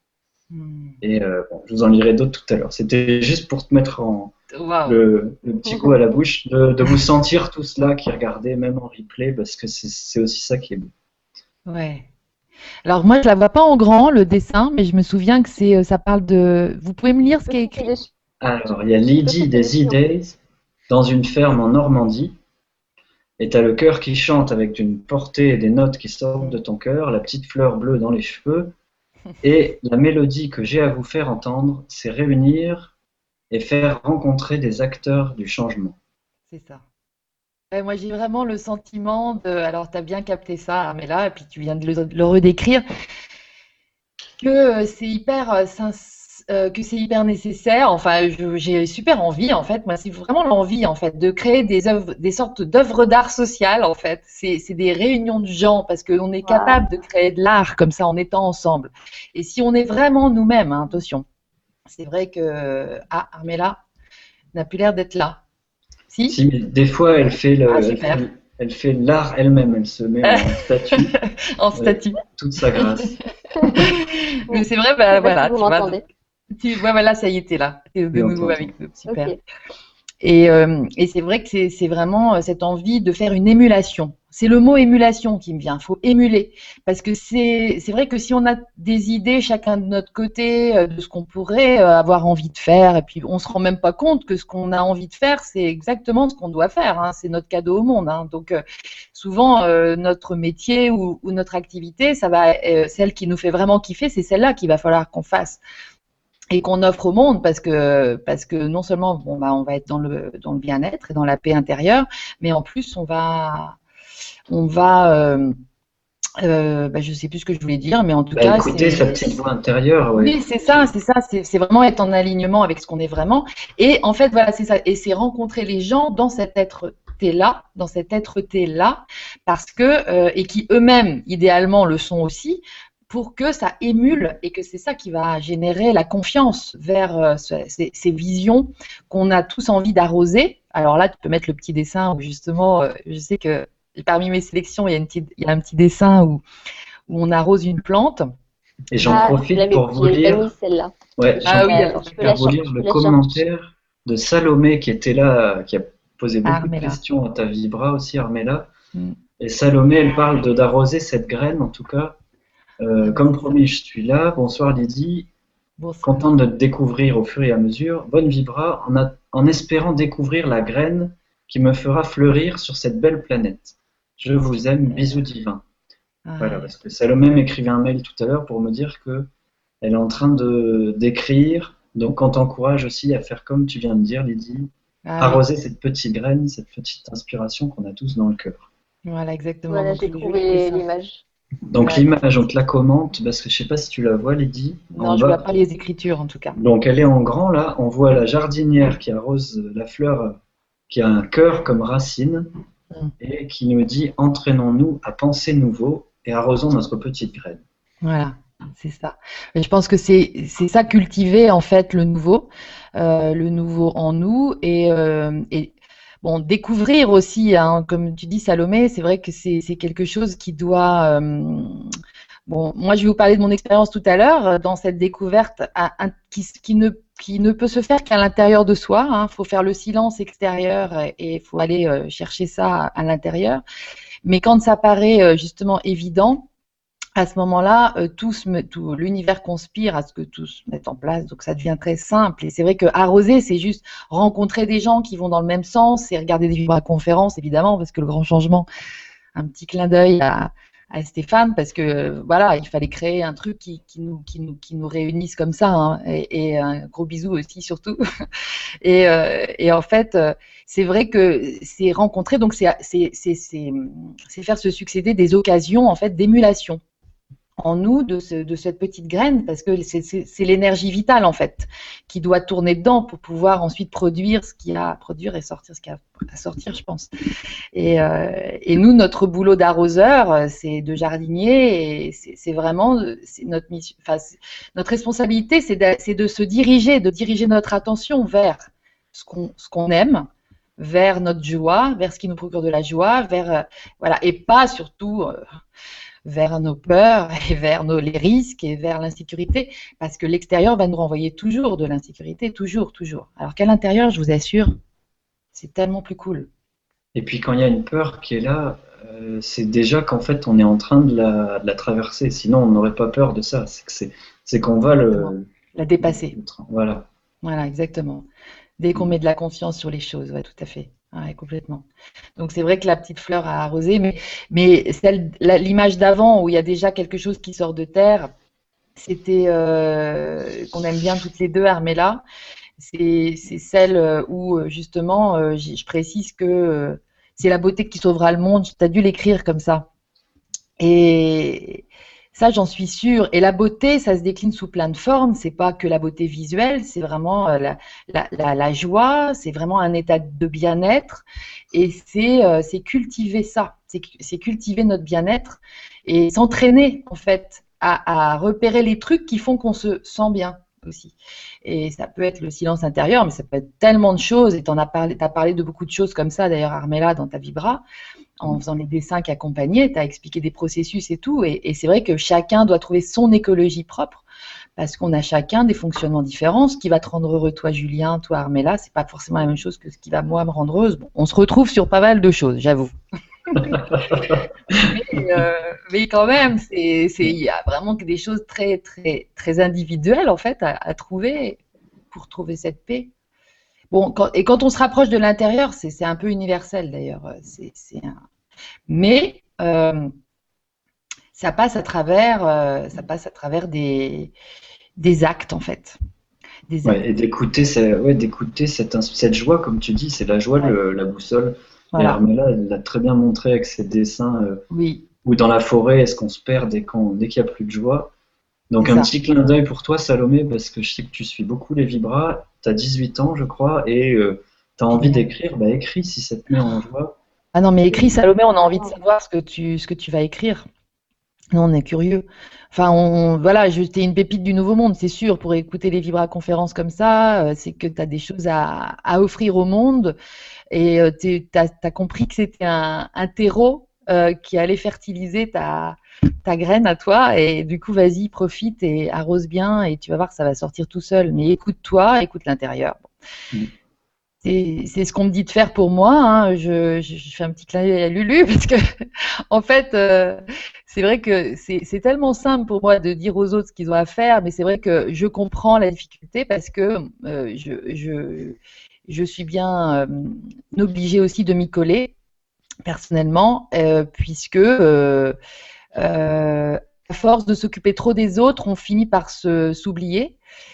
Hmm. Et euh, bon, je vous en lirai d'autres tout à l'heure. C'était juste pour te mettre en, le, le petit coup à la bouche, de, de vous sentir tous là qui regardez, même en replay, parce que c'est aussi ça qui est beau. Ouais. Alors moi, je la vois pas en grand le dessin, mais je me souviens que c'est, euh, ça parle de. Vous pouvez me lire ce qui est écrit? Alors, il y a Lydie des E-Days dans une ferme en Normandie. Et t'as le cœur qui chante avec une portée et des notes qui sortent de ton cœur, la petite fleur bleue dans les cheveux. Et la mélodie que j'ai à vous faire entendre, c'est réunir et faire rencontrer des acteurs du changement. C'est ça. Moi, j'ai vraiment le sentiment de. Alors, tu as bien capté ça, Armella, et puis tu viens de le, le redécrire, que euh, c'est hyper, euh, sins- euh, que c'est hyper nécessaire. Enfin, j'ai super envie, en fait. Moi, c'est vraiment l'envie, en fait, de créer des œuvres, des sortes d'œuvres d'art social, en fait. C'est c'est des réunions de gens, parce qu'on est Wow. capable de créer de l'art comme ça en étant ensemble. Et si on est vraiment nous-mêmes, hein, attention. C'est vrai que. Ah, Armella n'a plus l'air d'être là. Si? Si, mais des fois, elle fait le- Ah, elle super. fait, elle fait l'art elle-même, elle se met en statue, En statut. toute sa grâce. Mais c'est vrai, bah, voilà, si tu vous vois, m'entendez. Tu voilà, ça y t'es là, t'es de nouveau avec nous, super. Et, euh, et c'est vrai que c'est vraiment euh, cette envie de faire une émulation. C'est le mot émulation qui me vient. Il faut émuler. Parce que c'est c'est vrai que si on a des idées chacun de notre côté euh, de ce qu'on pourrait avoir envie de faire, et puis on se rend même pas compte que ce qu'on a envie de faire, c'est exactement ce qu'on doit faire. hein. C'est notre cadeau au monde. hein. Donc euh, souvent, euh, notre métier ou, ou notre activité, ça va, euh, celle qui nous fait vraiment kiffer, c'est celle-là qu'il va falloir qu'on fasse et qu'on offre au monde parce que parce que non seulement bon bah on va être dans le dans le bien-être et dans la paix intérieure, mais en plus on va on va euh, euh, bah, je sais plus ce que je voulais dire, mais en tout Bah, cas écoutez c'est sa petite voix intérieure, ouais. oui, c'est ça, c'est ça, c'est vraiment être en alignement avec ce qu'on est vraiment. Et en fait, voilà, c'est ça. Et c'est rencontrer les gens dans cet être-té-là, dans cet être-té-là, parce que, euh, et qui eux-mêmes, idéalement, le sont aussi, pour que ça émule et que c'est ça qui va générer la confiance vers euh, ce- ces, ces visions qu'on a tous envie d'arroser. Alors là, tu peux mettre le petit dessin où justement, euh, je sais que parmi mes sélections, il y a, une petite, il y a un petit dessin où, où on arrose une plante. Et j'en Ah, profite pour vous lire, mis ouais, Ah j'en oui, alors, je peux pour vous lire le commentaire de Salomé qui était là, qui a posé beaucoup Armella. de questions à ta vibra aussi, Armella. Mm. Et Salomé, elle parle de d'arroser cette graine, en tout cas. Euh, comme promis, je suis là. Bonsoir Lydie. Bon, c'est- Contente de te découvrir au fur et à mesure. Bonne vibra, en, a- en espérant découvrir la graine qui me fera fleurir sur cette belle planète. Je vous aime, bisous divins. Ah, Voilà, parce que Salomé m'écrivait un mail tout à l'heure pour me dire que elle est en train de d'écrire, donc on t'encourage aussi à faire comme tu viens de dire, Lydie, ah oui. arroser cette petite graine, cette petite inspiration qu'on a tous dans le cœur. Voilà, exactement. Voilà, Donc, j'ai trouvé l'image. Donc Ouais. l'image, on te la commente, parce que je sais pas si tu la vois, Lydie, Non, je bas. vois pas les écritures en tout cas. Donc elle est en grand là, on voit la jardinière qui arrose la fleur, qui a un cœur comme racine, Mm. et qui nous dit entraînons-nous à penser nouveau et arrosons notre petite graine. Voilà, c'est ça. Et je pense que c'est c'est ça cultiver en fait le nouveau, euh, le nouveau en nous et, euh, et bon découvrir aussi, hein, comme tu dis Salomé, c'est vrai que c'est quelque chose qui doit euh, Bon, moi, je vais vous parler de mon expérience tout à l'heure euh, dans cette découverte qui, ne, qui ne peut se faire qu'à l'intérieur de soi. Il faut faire le silence extérieur et il faut aller euh, chercher ça à, à l'intérieur. Mais quand ça paraît justement évident, à ce moment-là, euh, tout, l'univers conspire à ce que tout se mette en place. Donc ça devient très simple. Et c'est vrai que arroser, c'est juste rencontrer des gens qui vont dans le même sens et regarder des vibra-conférences, évidemment, parce que le grand changement, un petit clin d'œil à, à Stéphane, parce que voilà, il fallait créer un truc qui, nous, réunisse comme ça. hein. et, un gros bisou aussi, surtout. et, euh, et en fait, euh, c'est vrai que c'est rencontrer, donc c'est faire se succéder des occasions en fait d'émulation en nous de, ce- de cette petite graine parce que c'est- l'énergie vitale en fait qui doit tourner dedans pour pouvoir ensuite produire ce qu'il y a à produire et sortir ce qu'il y a à sortir je pense. Et, euh, et nous notre boulot d'arroseur c'est de jardinier et c'est vraiment notre mission enfin notre responsabilité c'est de, de se diriger de diriger notre attention vers ce qu'on qu'on aime vers notre joie, vers ce qui nous procure de la joie, vers euh, voilà, et pas surtout euh, vers nos peurs et vers nos, les risques et vers l'insécurité, parce que l'extérieur va nous renvoyer toujours de l'insécurité, toujours, toujours. Alors qu'à l'intérieur, je vous assure, c'est tellement plus cool. Et puis quand il y a une peur qui est là, euh, c'est déjà qu'en fait on est en train de la, de la traverser. Sinon on n'aurait pas peur de ça. C'est qu'on va le, la dépasser. Voilà. Voilà, exactement. Dès qu'on met de la confiance sur les choses, ouais, tout à fait. Ouais, complètement. Donc c'est vrai que la petite fleur a arrosé, mais, mais celle, l'image d'avant où il y a déjà quelque chose qui sort de terre, c'était euh, qu'on aime bien toutes les deux, Armella. C'est celle où justement, euh, je précise que euh, c'est la beauté qui sauvera le monde. Tu as dû l'écrire comme ça. Et, ça, j'en suis sûre. Et la beauté, ça se décline sous plein de formes. C'est pas que la beauté visuelle, c'est vraiment euh, la, joie, c'est vraiment un état de bien-être. Et c'est euh, cultiver ça, c'est cultiver notre bien-être et s'entraîner, en fait, à, repérer les trucs qui font qu'on se sent bien aussi. Et ça peut être le silence intérieur, mais ça peut être tellement de choses. Et tu as parlé, as parlé de beaucoup de choses comme ça, d'ailleurs, Armella, dans ta Vibra en mm. faisant les dessins qui accompagnaient, tu as expliqué des processus et tout. Et, c'est vrai que chacun doit trouver son écologie propre parce qu'on a chacun des fonctionnements différents. Ce qui va te rendre heureux, toi, Julien, toi, Armella, c'est pas forcément la même chose que ce qui va, moi, me rendre heureuse. on se retrouve sur pas mal de choses, j'avoue. Euh, mais, quand même, il y a vraiment des choses très, très, très individuelles, en fait, à, trouver pour trouver cette paix. Bon, et quand on se rapproche de l'intérieur, c'est un peu universel d'ailleurs. Mais euh, ça passe à travers, euh, ça passe à travers des, des actes en fait. et d'écouter ouais, d'écouter cette, cette joie, comme tu dis, c'est la joie, la boussole. Voilà. Et elle l'a très bien montré avec ses dessins. Euh, oui. Ou dans la forêt, est-ce qu'on se perd dès qu'il dès qu'il n'y a plus de joie? Donc un petit clin d'œil pour toi, Salomé, parce que je sais que tu suis beaucoup les vibras. Tu as 18 ans, je crois, et euh, tu as envie d'écrire. Bah, écris si ça te met en joie. Ah non, mais écris, Salomé, on a envie de savoir ce que tu, ce que tu vas écrire. Non, on est curieux. Enfin, on, voilà, es une pépite du nouveau monde, c'est sûr. Pour écouter les Vibra conférences comme ça, euh, c'est que tu as des choses à, à, offrir au monde et euh, tu as, compris que c'était un, un, terreau euh, qui allait fertiliser ta, ta graine à toi. Et du coup, vas-y, profite et arrose bien et tu vas voir que ça va sortir tout seul. Mais écoute-toi, écoute l'intérieur. Mm c'est ce qu'on me dit de faire pour moi. Hein. Je, fais un petit clin d'œil à Lulu parce que, en fait, euh, c'est vrai que c'est tellement simple pour moi de dire aux autres ce qu'ils ont à faire, mais c'est vrai que je comprends la difficulté parce que euh, je, je, suis bien euh, obligée aussi de m'y coller personnellement, puisque à force de s'occuper trop des autres, on finit par s'oublier